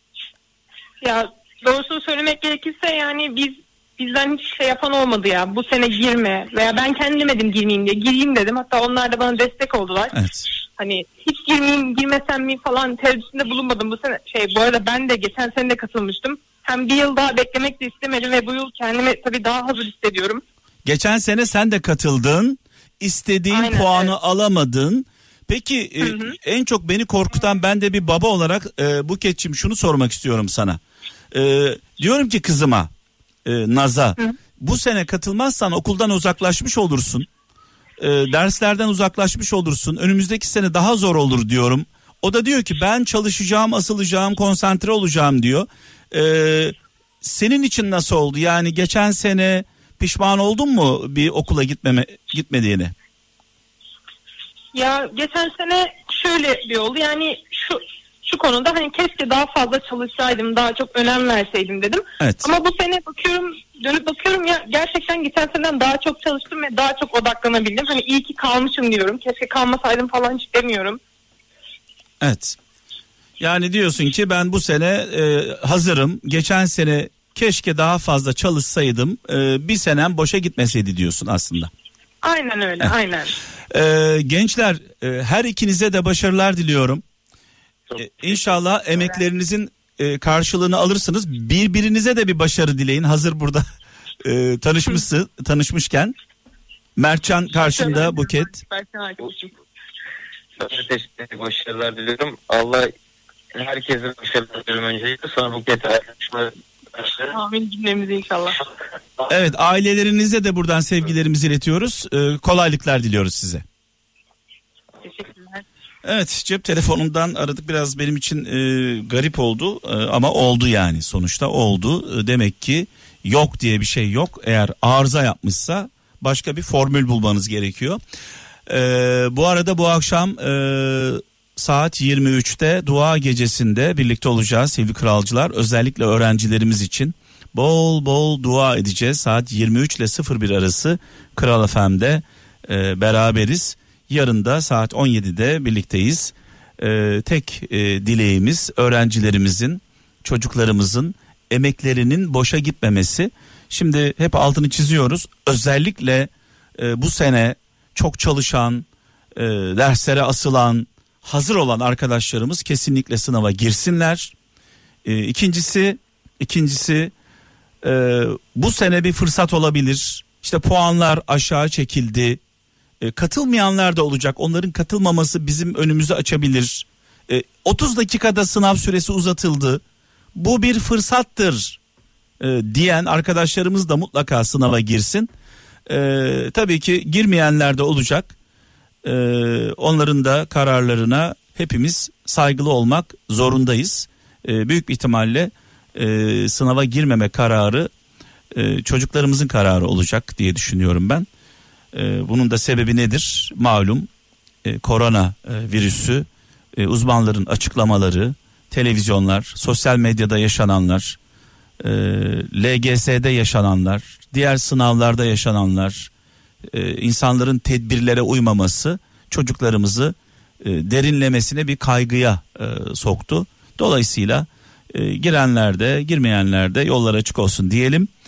Ya doğrusunu söylemek gerekirse yani biz bizden hiç şey yapan olmadı ya. Bu sene girme veya ben kendim demedim girmeyeyim diye. Gireyim dedim. Hatta onlar da bana destek oldular. Evet. Hani hiç girmeyeyim girmesem mi falan tereddütünde bulunmadım bu sene. Şey bu arada ben de geçen sene de katılmıştım. Hem bir yıl daha beklemek de istemedim ve bu yıl kendimi tabii daha hazır hissediyorum. Geçen sene sen de katıldın. İstediğin Aynen, puanı evet. alamadın. Peki e, en çok beni korkutan ben de bir baba olarak e, Buketçim şunu sormak istiyorum sana. E, diyorum ki kızıma e, Naz'a bu sene katılmazsan okuldan uzaklaşmış olursun. E, derslerden uzaklaşmış olursun. Önümüzdeki sene daha zor olur diyorum. O da diyor ki ben çalışacağım, asılacağım, konsantre olacağım diyor. E, senin için nasıl oldu? Yani geçen sene pişman oldun mu bir okula gitmeme gitmediğine? Ya geçen sene şöyle bir oldu yani şu şu konuda hani keşke daha fazla çalışsaydım daha çok önem verseydim dedim. Evet. Ama bu sene bakıyorum dönüp bakıyorum ya gerçekten geçen seneden daha çok çalıştım ve daha çok odaklanabildim. Hani iyi ki kalmışım diyorum. Keşke kalmasaydım falan hiç demiyorum. Evet. Yani diyorsun ki ben bu sene e, hazırım. Geçen sene keşke daha fazla çalışsaydım. E, bir senem boşa gitmeseydi diyorsun aslında. Aynen öyle aynen. E, gençler e, her ikinize de başarılar diliyorum. E, inşallah emeklerinizin e, karşılığını alırsınız. Birbirinize de bir başarı dileyin. Hazır burada e, tanışmışsı, tanışmışken. Mertcan karşında Buket. Teşekkür. Başarılar diliyorum. Allah herkese başarılar diliyorum öncelikle. Sonra bu kez arkadaşlar. Amin cümlemize inşallah. Evet ailelerinize de buradan sevgilerimizi iletiyoruz. E, kolaylıklar diliyoruz size. Teşekkürler. Evet cep telefonundan aradık biraz benim için e, garip oldu E, ama oldu yani sonuçta oldu. E, demek ki yok diye bir şey yok. Eğer arıza yapmışsa başka bir formül bulmanız gerekiyor. E, bu arada bu akşam e, saat 23'te dua gecesinde birlikte olacağız sevgili kralcılar. Özellikle öğrencilerimiz için bol bol dua edeceğiz. Saat 23 ile 01 arası Kral FM'de e, beraberiz. Yarın da saat 17'de birlikteyiz. E, tek e, dileğimiz öğrencilerimizin, çocuklarımızın emeklerinin boşa gitmemesi. Şimdi hep altını çiziyoruz. Özellikle e, bu sene çok çalışan, e, derslere asılan, hazır olan arkadaşlarımız kesinlikle sınava girsinler. E, ikincisi, ikincisi e, bu sene bir fırsat olabilir. İşte puanlar aşağı çekildi. E, katılmayanlar da olacak. Onların katılmaması bizim önümüzü açabilir. E, 30 dakikada sınav süresi uzatıldı. Bu bir fırsattır e, diyen arkadaşlarımız da mutlaka sınava girsin. E, tabii ki girmeyenler de olacak. E, onların da kararlarına hepimiz saygılı olmak zorundayız. E, büyük bir ihtimalle e, sınava girmeme kararı e, çocuklarımızın kararı olacak diye düşünüyorum ben. E, bunun da sebebi nedir? Malum e, korona e, virüsü, e, uzmanların açıklamaları, televizyonlar, sosyal medyada yaşananlar, LGS'de yaşananlar, diğer sınavlarda yaşananlar, insanların tedbirlere uymaması çocuklarımızı derinlemesine bir kaygıya soktu. Dolayısıyla e, girenler de girmeyenler de yollar açık olsun diyelim.